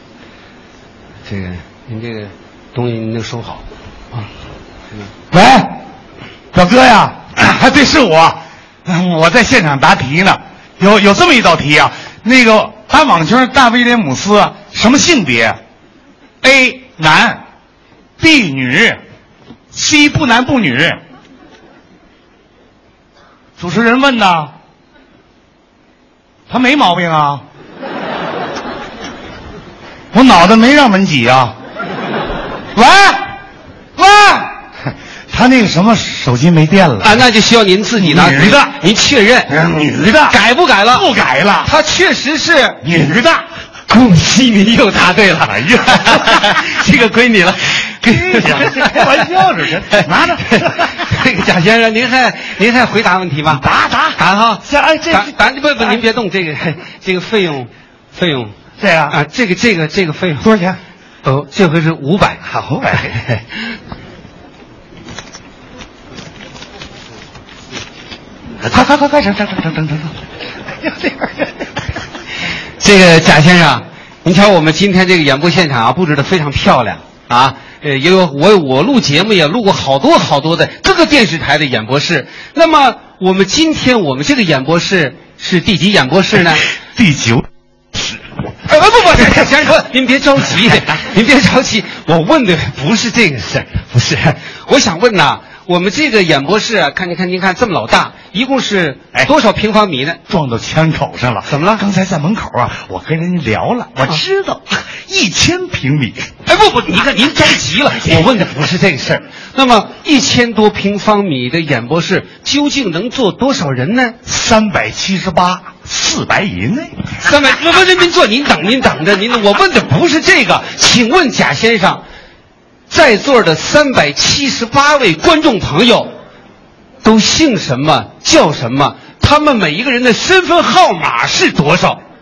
这个您这个东西您就收好啊。啊喂，表哥呀，啊，对，是我。我在现场答题呢，有有这么一道题啊，那个打网球大威廉姆斯啊什么性别？A 男，B 女，C 不男不女。主持人问呢，他没毛病啊，我脑袋没让门挤啊。喂，喂，他那个什么手机没电了啊，那就需要您自己拿女的您确认嗯女的改不改了？不改了他确实是女的。恭喜你又答对了，哎呀 这个归你了。哎呀这 开玩笑这是拿着 这个贾先生，您还您还回答问题吗？答答答哈。这哎这答这答不不，哎您别动这个这个费用，费用这样啊，这个这个这个费用多少钱？哦，这回是五百，好500 啊快快快快，整整整整整整整！哎呀，这边 这个贾先生，您瞧我们今天这个演播现场啊，布置的非常漂亮啊。呃，也有我我录节目也录过好多好多的各个电视台的演播室。那么我们今天我们这个演播室是第几演播室 呢？第九，哎，不不，贾先生，您别着 急，您别着急，我问的不是这个事儿，不是，我想问呐，我们这个演播室啊，看您看您看这么老大，一共是多少平方米呢？撞到枪口上了。怎么了啊刚才在门口啊，我跟人家聊了，我知道一千平米。哎，不不，您看您着急了， 我问的不是这个事儿。那么一千多平方米的演播室究竟能坐多少人呢？三百七十八，四百以内。三百，不不，您您坐，您等，您等着，您我问的不是这个，请问贾先生，在座的三百七十八位观众朋友，都姓什么，叫什么？他们每一个人的身份号码是多少？